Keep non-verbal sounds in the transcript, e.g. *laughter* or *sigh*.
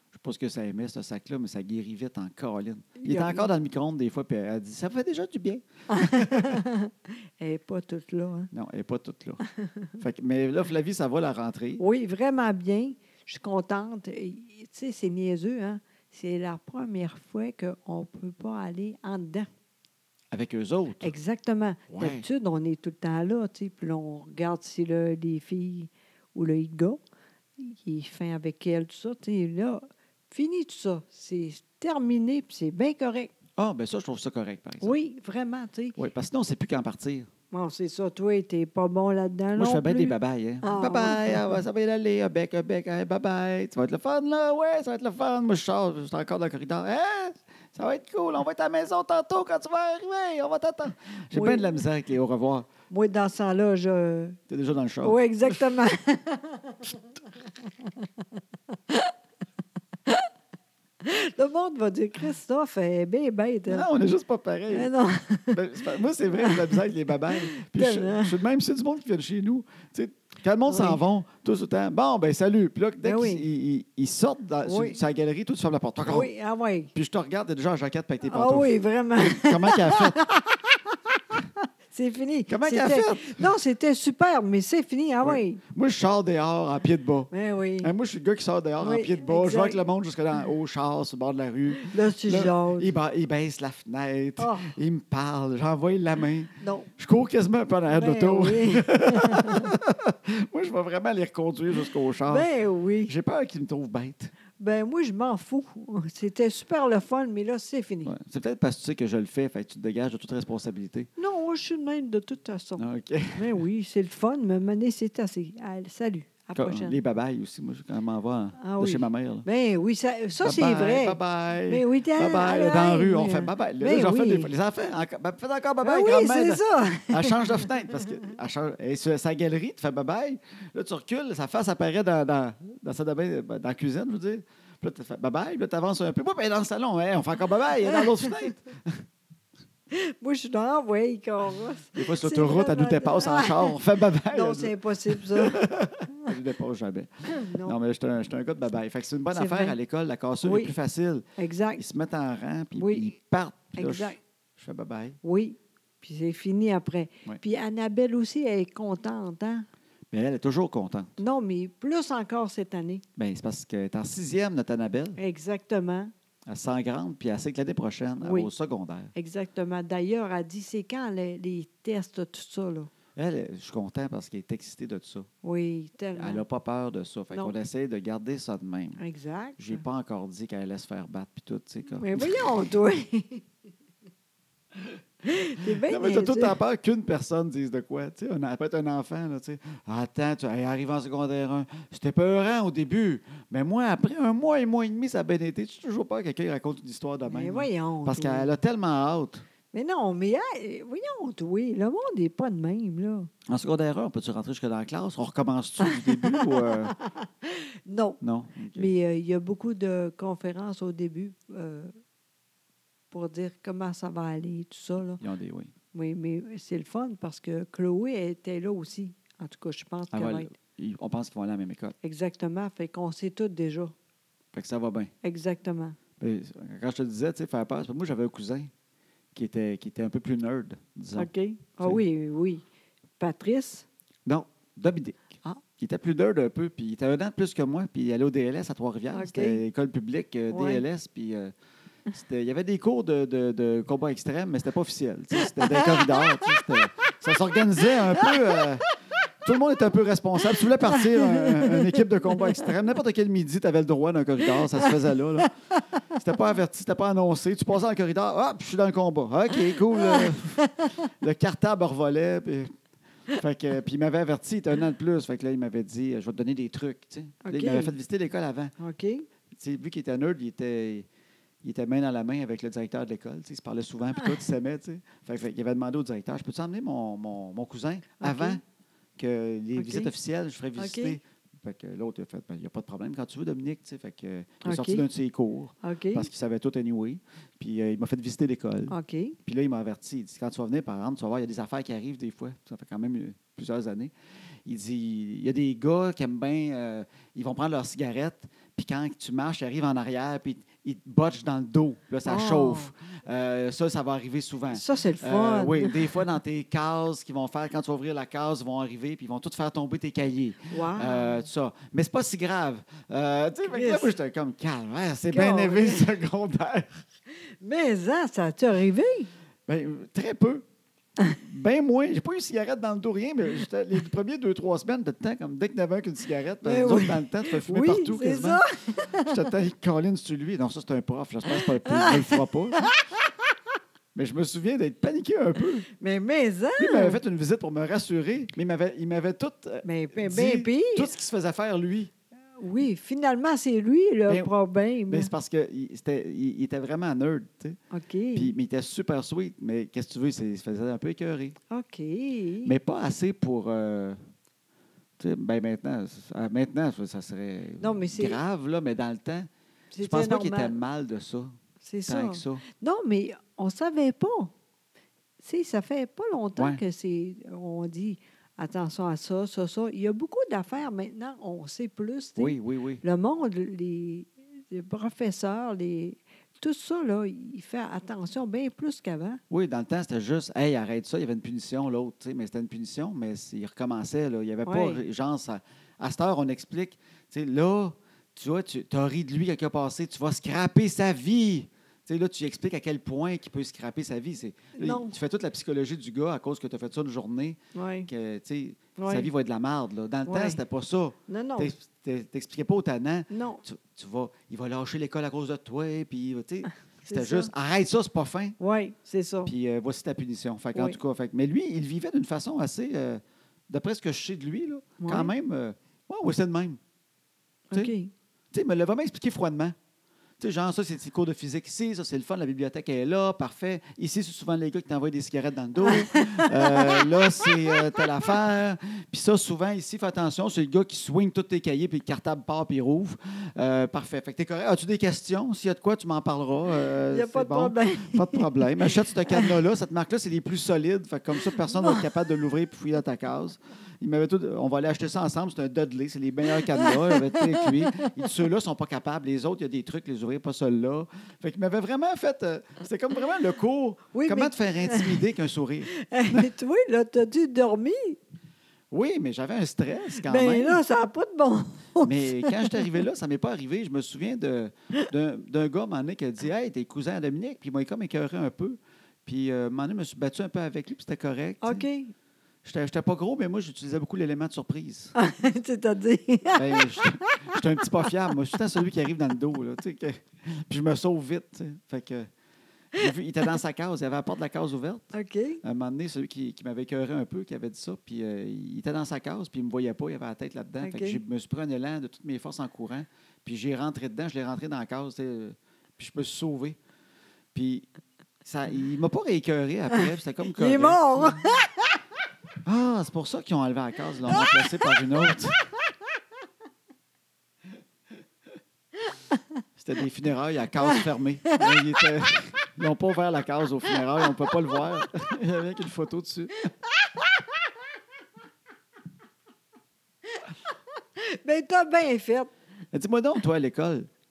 Je sais pas ce que ça aimait, ce sac-là, mais ça guérit vite en colline. Il Il y est a encore rien. dans le micro-ondes des fois, puis elle dit Ça fait déjà du bien. Elle n'est pas toute là. hein. Non, elle n'est pas toute *laughs* là. Fait que- mais là, Flavie, ça va la rentrée. Oui, vraiment bien. Je suis contente. Et, Tu sais, c'est niaiseux, hein? C'est la première fois qu'on ne peut pas aller en dedans. Avec eux autres. Exactement. Ouais. D'habitude, on est tout le temps là, tu sais, puis là, on regarde si le, les filles ou le gars, il est fin avec elles, tout ça, tu sais, là, fini tout ça. C'est terminé, puis c'est bien correct. Ah, ben ça, je trouve ça correct, par exemple. Oui, vraiment, tu sais. Oui, parce que sinon, on ne sait plus quand partir. Bon, c'est ça, toi, t'es pas bon là-dedans, Moi, je non fais bien des plus. babayes. Hein. Ah, bye-bye, ouais. ah ouais, ça va y aller. Un bec, un bec, hey, ah, bye-bye. Ça va être le fun, là. Ouais, ça va être le fun. Moi, je sors, je suis encore dans le corridor. Hein? Ça va être cool. On va être à la maison tantôt quand tu vas arriver. On va t'attendre. J'ai Oui. bien de la misère avec les au revoir. Moi, dans ce sens-là, je... T'es déjà dans le char. Oui, exactement. le monde va dire, Christophe, elle est bien bête. elle. Non, on n'est juste pas pareil. Mais non. Ben, c'est pas- moi, c'est vrai, j'ai de la misère avec les babayes. Puis je, Tellement. je suis de même, c'est du monde qui vient de chez nous. Tu sais, quand le monde Oui. s'en va, tout le temps, bon, ben salut. Puis là, dès Ben qu'ils oui. ils- ils- ils sortent dans, sur- Oui. sur la galerie, tout, tu fermes la porte. Oui, ah oui. Puis je te regarde, t'es déjà en jaquette avec tes Ah pantoufles. oui, vraiment. *laughs* Comment qu'elle a fait? C'est fini. Comment qu'elle a C'était- fait? Non, c'était super, mais c'est fini. Ah oui. Moi, je sors dehors en pied de bas. Ben oui. Hein, moi, je suis le gars qui sort dehors en Oui, pied de bas. Je vois exact. avec le monde jusque dans au char, sur le bord de la rue. Là, tu Là, jases. il, ba- il baisse la fenêtre. Ah. Il me parle. J'envoie la main. Non. Je cours quasiment un peu en arrière de Ben l'auto. oui. *laughs* Moi, je vais vraiment les reconduire jusqu'au char. Ben oui. J'ai peur qu'ils me trouvent bête. Ben moi, je m'en fous. C'était super le fun, mais là, c'est fini. Ouais. C'est peut-être parce que tu sais que je le fais, fait que tu te dégages de toute responsabilité. Non, moi, je suis de même de toute façon. Ah, OK. Ben oui, c'est le fun, mais maintenant, c'est assez. Allez, salut. À la *laughs* Comme prochaine. Les babayes aussi, moi, je- quand je m'en vais en- Ah de oui. chez ma mère. là. Ben oui, ça, ça, c'est Bye-bye, vrai. Bye-bye. Ben oui, Bye bye. Dans la rue, on fait bye bye. Là, Ben j'en fais des oui. fois. Les enfants, encore, ben, faites encore bye Ben bye, oui, grand-mère. c'est ça. *laughs* Elle change de fenêtre parce que elle change, elle est sur sa galerie, tu fais bye bye. Là, tu recules, sa face apparaît dans, dans, dans, sa, domaine- dans la cuisine, je veux dire. Puis là, tu fais bye bye, puis là, tu avances un peu. Puis elle est dans le salon, Hey, on fait encore bye bye, elle est dans l'autre fenêtre. Moi, je suis dans ouais, Coros. Des fois, sur C'est l'autoroute, elle nous vraiment- dépasse en char, on fait bye *laughs* bye. Non, c'est impossible, ça. *laughs* Elle nous dépasse jamais. Non. Non, mais j'étais un, j'étais un gars de bye Fait que c'est une bonne C'est affaire vrai. à l'école, la cassure Oui. est plus facile. Ils Exact. se mettent en rang, puis Oui. ils partent. Puis là, Exact. Je, je fais bye bye. Oui. Puis c'est fini après. Oui. Puis Annabelle aussi, elle est contente, hein? Mais elle est toujours contente. Non, mais plus encore cette année. Bien, c'est parce qu'elle est en sixième, notre Annabelle. Exactement. Elle s'en grande, puis elle sait que l'année prochaine, elle Oui. va au secondaire. Exactement. D'ailleurs, elle dit, c'est quand les, les tests, tout ça, là? Elle, euh, je suis content parce qu'elle est excitée de ça. Oui, Elle n'a tellement. pas peur de ça. Fait Non. qu'on essaie de garder ça de même. Exact. J'ai pas encore dit qu'elle allait se faire battre, puis tout, tu sais, comme... *laughs* Mais voyons, toi! *laughs* T'es bien Non, mais t'as tout niaiseux. le temps peur qu'une personne dise de quoi. Tu sais, on a peut-être un enfant, là, tu sais. Attends, tu elle arrive en secondaire 1. C'était peurant au début. Mais moi, après un mois et mois et demi, ça a bien été. Tu toujours peur que quelqu'un raconte une histoire de Mais même. là. voyons. Parce toi. qu'elle a tellement hâte. Mais non, mais hey, voyons, toi, le monde n'est pas de même, là. En secondaire 1, on peut-tu rentrer jusque dans la classe? On recommence-tu *laughs* du début ou... euh, Non. Non. OK. Mais euh, il y a beaucoup de conférences au début euh, pour dire comment ça va aller, tout ça, là. Ils ont des oui. Oui, mais c'est le fun parce que Chloé était là aussi. En tout cas, je pense Ah, qu'elle voilà. va être- Ils- On pense qu'ils vont aller à la même école. Exactement. Fait qu'on sait tout déjà. Fait que ça va bien. Exactement. Mais Quand je te disais, tu sais, faire peur, c'est parce que moi, j'avais un cousin qui était, qui était un peu plus nerd, disons. OK? Ah oui, oui. Patrice? Non, Dominique. Ah. Il était plus nerd un peu, puis il était un an de plus que moi, puis il allait au DLS à Trois-Rivières. OK. C'était école publique, euh, Ouais. DLS, puis euh, c'était- il y avait des cours de, de, de combat extrême, mais c'était pas officiel. tu sais, C'était des corridors. tu sais, c'était- Ça s'organisait un peu. euh, Tout le monde est un peu responsable. Si tu voulais partir un- une équipe de combat extrême, n'importe quel midi, tu avais le droit d'un corridor. Ça se faisait là. là. C'était pas averti, c'était pas annoncé. Tu passais dans le corridor. Hop, je suis dans le combat. OK, cool. *laughs* Le, le cartable revolait. Puis, fait que, puis il m'avait averti. Il était un an de plus. Fait que là, il m'avait dit Je vais te donner des trucs. tu sais. Là, OK. il m'avait fait visiter l'école avant. OK. Tu sais, vu qu'il était nerd, il était, il était main dans la main avec le directeur de l'école. tu sais, Il se parlait souvent, puis tout, il s'aimait. tu sais. Fait, que- fait qu'il avait demandé au directeur Je peux-tu emmener mon, mon- mon cousin avant que les OK. visites officielles, je ferais visiter Fait que l'autre, il a fait Ben, Il n'y a pas de problème quand tu veux, Dominique. tu sais. Fait que, euh, il est OK. sorti d'un de ses cours OK. parce qu'il savait tout anyway. Puis euh, il m'a fait visiter l'école. OK. Puis là, il m'a averti. Il dit Quand tu vas venir, par exemple, tu vas voir, il y a des affaires qui arrivent des fois. Ça fait quand même euh, plusieurs années. Il dit Il y a des gars qui aiment bien, euh, ils vont prendre leur cigarette, puis quand tu marches, ils arrivent en arrière, puis ils te botchent dans le dos. Puis Là, ça Oh. chauffe. Euh, ça, ça va arriver souvent. Ça, c'est le Euh, fun. oui, des fois, dans tes cases qu'ils vont faire, quand tu vas ouvrir la case, ils vont arriver, puis ils vont tout faire tomber tes cahiers. Wow. Euh, tout ça. Mais c'est pas si grave. Euh, tu sais, fait que Ah. là, Chris. moi, j'étais comme calme, hein, c'est bien élevé le *laughs* secondaire. Mais ça, ça t'est arrivé? Ben, euh, très *laughs* peu. Ben moins. J'ai pas eu de cigarette dans le dos, rien, mais j'étais- les premiers deux, trois semaines de temps, comme dès qu'il y en avait un qu'une cigarette, ben, Ben nous oui. autres, dans le temps, tu peux fumer Oui, partout c'est quasiment. ça. J'étais tant Colin sur lui. Non, ça, c'est un prof. J'espère que c'est pas un *laughs* prof. Il le fera pas. Mais je me souviens d'être paniqué un peu. Lui, Mais mais hein. ça. il m'avait ben, fait une visite pour me rassurer, mais il m'avait- il m'avait tout, euh, Mais ben, dit ben pire. tout ce qui se faisait faire lui. Oui, finalement, c'est lui le Ben, problème. Mais c'est parce qu'il était, il, il était vraiment nerd, tu sais. OK. Puis, mais il était super sweet, mais qu'est-ce que tu veux, c'est- il se faisait un peu écœuré. OK. Mais pas assez pour. euh, tu sais, ben maintenant, c- ah, maintenant, ça- ça serait Non, mais c'est- grave, là, mais dans le temps, je C'était pense pas qu'il normal. était mal de ça, C'est tant ça. que ça. Non, mais on ne savait pas. Tu sais, ça fait pas longtemps Ouais. que c'est. On dit attention à ça, ça, ça. Il y a beaucoup d'affaires maintenant, on sait plus. tu sais. Oui, oui, oui. Le monde, les, les professeurs, les, tout ça, là, il fait attention bien plus qu'avant. Oui, dans le temps, c'était juste, hey, arrête ça, il y avait une punition, l'autre, tu sais, mais c'était une punition, mais c'est- il recommençait, là. Il n'y avait Ouais. pas, genre, ça- à cette heure, on explique, tu sais, là, tu vois, tu as ri de lui quelque a passé, tu vas scraper sa vie. Tu sais, là, tu expliques à quel point il peut scraper sa vie. C'est- là, il- Non. Tu fais toute la psychologie du gars à cause que tu as fait ça une journée. Oui. que, tu sais, Ouais. sa vie va être de la merde. Là. Dans le Ouais. temps, c'était pas ça. Non, non. T'ex- t'ex- T'expliquais pas au tannant, Non. tu, tu vas, il va lâcher l'école à cause de toi, puis *laughs* tu sais, c'était ça. juste, arrête ça, c'est pas fin, Oui, c'est ça. puis euh, voici ta punition. Fait qu'en Oh. Oui. tout cas, fait que- mais lui, il vivait d'une façon assez, euh, d'après ce que je sais de lui, là, quand Ouais. même, euh, ouais, ouais, c'est de même. tu OK. Tu sais, il me l'a vraiment expliqué froidement. Tu sais, genre, ça, c'est le cours de physique ici, ça, c'est le fun, la bibliothèque est là, parfait. Ici, c'est souvent les gars qui t'envoient des cigarettes dans *laughs* le dos. Euh, là, c'est euh, telle affaire. Puis ça, souvent, ici, fais attention, c'est le gars qui swing tous tes cahiers, puis le cartable part, puis il rouvre. Euh, parfait. Fait que t'es correct. As-tu des questions? S'il y a de quoi, tu m'en parleras. Euh, Il n'y a c'est pas de bon. problème. Pas de problème. Achète ce cadenas-là. Cette marque-là, c'est les plus solides. Fait que comme ça, personne va être capable de l'ouvrir et fouiller dans ta case. Il m'avait tout. On va aller acheter ça ensemble. C'est un Dudley. C'est les meilleurs cadenas. Il avait été cuit. Il dit, Ceux-là sont pas capables. Les autres, il y a des trucs, les ouvrir, pas ceux-là. Fait qu'il m'avait vraiment fait. euh, C'était comme vraiment le cours. Oui, Comment mais- te faire intimider qu'un sourire? Mais toi, là, t'as dû dormir. Oui, mais j'avais un stress quand Ben même. là, ça n'a pas de bon. Mais quand je suis arrivé là, ça m'est pas arrivé. Je me souviens de- d'un d'un gars, un moment donné, qui a dit Hey, t'es cousin à Dominique. Puis il m'a comme écœuré un peu. Puis, euh, un moment donné, je me suis battu un peu avec lui, puis c'était correct. tu sais. *laughs* OK. J'étais j'étais pas gros, mais moi, j'utilisais beaucoup l'élément de surprise. *laughs* C'est-à-dire. Ben, j'étais j'étais un petit pas fiable. Moi, je suis tout le temps celui qui arrive dans le dos. Là, tu sais, que- puis je me sauve vite. tu sais. Fait que, j'ai vu, il était dans sa case. Il avait la porte de la case ouverte. OK. À un moment donné, celui qui, qui m'avait écœuré un peu, qui avait dit ça, puis euh, il était dans sa case, puis il me voyait pas, il avait la tête là-dedans. Fait que OK. je me suis pris un élan de toutes mes forces en courant, puis j'ai rentré dedans, je l'ai rentré dans la case, tu sais, euh, puis je me suis sauvé. Puis ça, il m'a pas réécœuré après, puis c'était *laughs* comme Il est correct. mort. Ah, c'est pour ça qu'ils ont enlevé la case, ils l'ont remplacé par une *laughs* autre. C'était des funérailles à case fermée. Mais il était- *laughs* Ils n'ont pas ouvert la case aux funérailles, on ne peut pas le voir. *laughs* Il y avait avec une photo dessus. Ben, t'as bien fait. Mais Dis-moi donc, toi, à l'école,